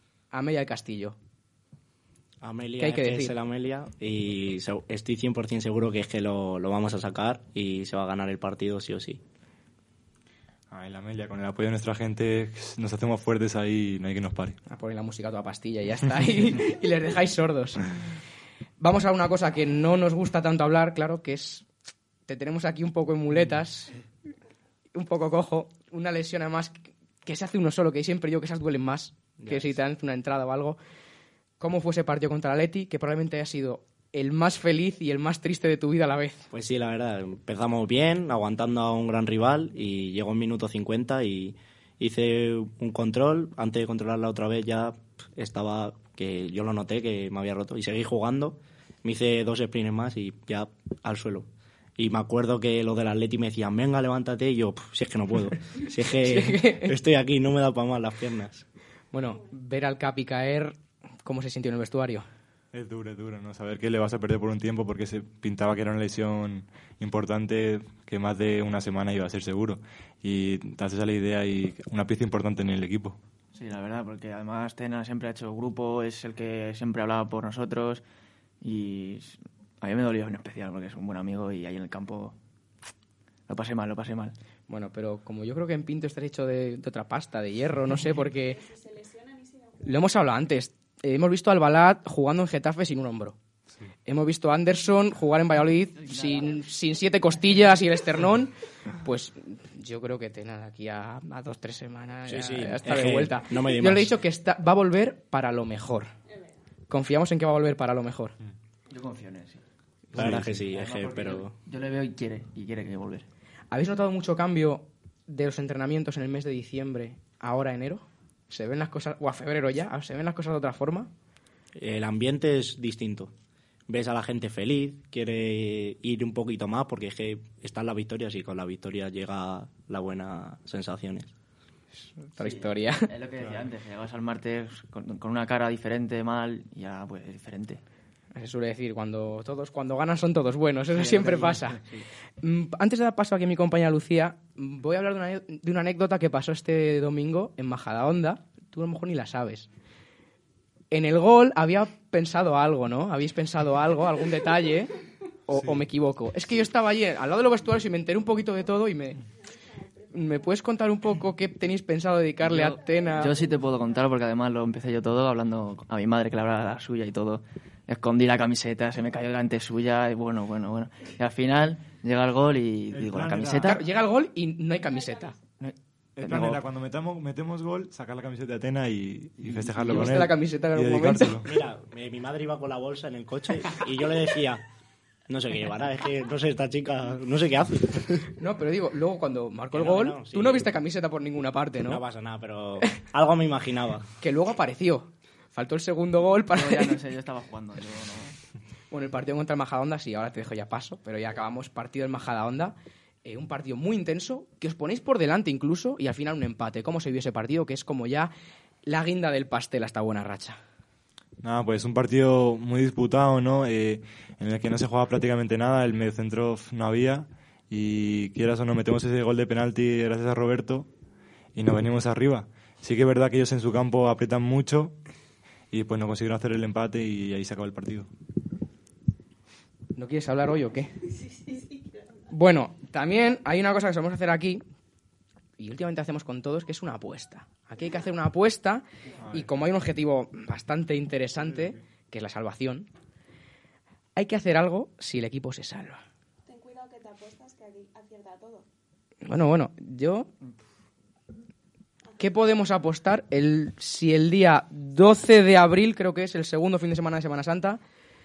Amelia del Castillo. Amelia ¿Qué hay que es, decir? el Amelia y estoy 100% seguro que es que lo, lo vamos a sacar y se va a ganar el partido sí o sí. Ah, en la Amelia, con el apoyo de nuestra gente, nos hacemos fuertes ahí y no hay que nos pare. A poner la música a toda pastilla y ya está. Y, y les dejáis sordos. Vamos a una cosa que no nos gusta tanto hablar, claro, que es. Te tenemos aquí un poco en muletas, un poco cojo, una lesión además que se hace uno solo, que siempre yo que esas duelen más, que si te dan una entrada o algo. ¿Cómo fue ese partido contra el Atleti? Que probablemente haya sido el más feliz y el más triste de tu vida a la vez. Pues sí, la verdad, empezamos bien, aguantando a un gran rival y llegó en minuto 50 y hice un control. Antes de controlarla otra vez ya estaba, que yo lo noté, que me había roto y seguí jugando. Me hice dos sprints más y ya al suelo. Y me acuerdo que los del Atleti me decían, venga, levántate. Y yo, "Pff, si es que no puedo. Si es que estoy aquí, no me da para más las piernas. Bueno, ver al Capi caer, ¿cómo se sintió en el vestuario? Es duro, es duro, ¿no? Saber que le vas a perder por un tiempo porque se pintaba que era una lesión importante que más de una semana iba a ser seguro. Y te haces a la idea y una pieza importante en el equipo. Sí, la verdad, porque además Tena siempre ha hecho grupo, es el que siempre hablaba por nosotros y a mí me dolió en especial porque es un buen amigo y ahí en el campo lo pasé mal, lo pasé mal. Bueno, pero como yo creo que en Pinto estás hecho de, de otra pasta, de hierro, no sé, porque... Lo hemos hablado antes. Eh, hemos visto al Balat jugando en Getafe sin un hombro. Hemos visto a Anderson jugar en Valladolid sin, sin siete costillas y el esternón. Pues yo creo que Tena aquí a, a dos, tres semanas Sí, sí, ya está es de vuelta. no me yo le he dicho que está, va a volver para lo mejor. Confiamos en que va a volver para lo mejor. Yo confío en él, sí. La verdad que sí, porque pero... yo, yo le veo y quiere, y quiere que volver. ¿Habéis notado mucho cambio de los entrenamientos en el mes de diciembre, ahora enero? ¿Se ven las cosas, o a febrero ya, se ven las cosas de otra forma? El ambiente es distinto. Ves a la gente feliz, quiere ir un poquito más porque es que están las victorias y con la victoria llega la buena sensaciones. Otra historia. Es lo que decía antes, que llegas al martes con, con una cara diferente, mal, y ya pues es diferente. Se suele decir, cuando todos cuando ganan son todos buenos, eso siempre pasa. Mm, Antes de dar paso aquí a mi compañera Lucía, voy a hablar de una, de una anécdota que pasó este domingo en Majadahonda. Tú a lo mejor ni la sabes. En el gol había pensado algo, ¿no? ¿Habéis pensado algo, algún detalle? O, o me equivoco? Es que yo estaba allí al lado de los vestuarios y me enteré un poquito de todo y me... ¿Me puedes contar un poco qué tenéis pensado dedicarle a Tena? Yo sí te puedo contar porque además lo empecé yo todo hablando a mi madre que le hablaba la suya y todo. Escondí la camiseta, se me cayó delante suya y bueno, bueno, bueno. Y al final llega el gol y digo, plan la camiseta... Claro, llega el gol y no hay camiseta. El plan era cuando metamos, metemos gol, sacar la camiseta de Atena y, y festejarlo con llevaste él. la camiseta en y algún dedicárselo. Mira, mi madre iba con la bolsa en el coche y yo le decía, no sé qué llevará, es que no sé, esta chica, no sé qué hace. No, pero digo, luego cuando marcó el no, gol, no, sí. tú no viste camiseta por ninguna parte, ¿no? No pasa nada, pero algo me imaginaba. Que luego apareció. Faltó el segundo gol para... Yo ya no sé, yo estaba jugando. Yo no... Bueno, el partido contra el Majadahonda, sí, ahora te dejo ya paso, pero ya acabamos partido del Majadahonda. Eh, un partido muy intenso, que os ponéis por delante incluso, y al final un empate. ¿Cómo se vio ese partido? Que es como ya la guinda del pastel a esta buena racha. Nada, pues un partido muy disputado, ¿no? Eh, en el que no se jugaba prácticamente nada, el mediocentro no había y quieras o no metemos ese gol de penalti gracias a Roberto y nos venimos arriba. Sí que es verdad que ellos en su campo aprietan mucho y pues no consiguieron hacer el empate y ahí se acabó el partido. ¿No quieres hablar hoy o qué? Bueno, también hay una cosa que solemos hacer aquí, y últimamente hacemos con todos, que es una apuesta. Aquí hay que hacer una apuesta, y como hay un objetivo bastante interesante, que es la salvación, hay que hacer algo si el equipo se salva. Ten cuidado que te apuestas que acierta todo. Bueno, bueno, yo... ¿Qué podemos apostar el, si el día 12 de abril, creo que es el segundo fin de semana de Semana Santa,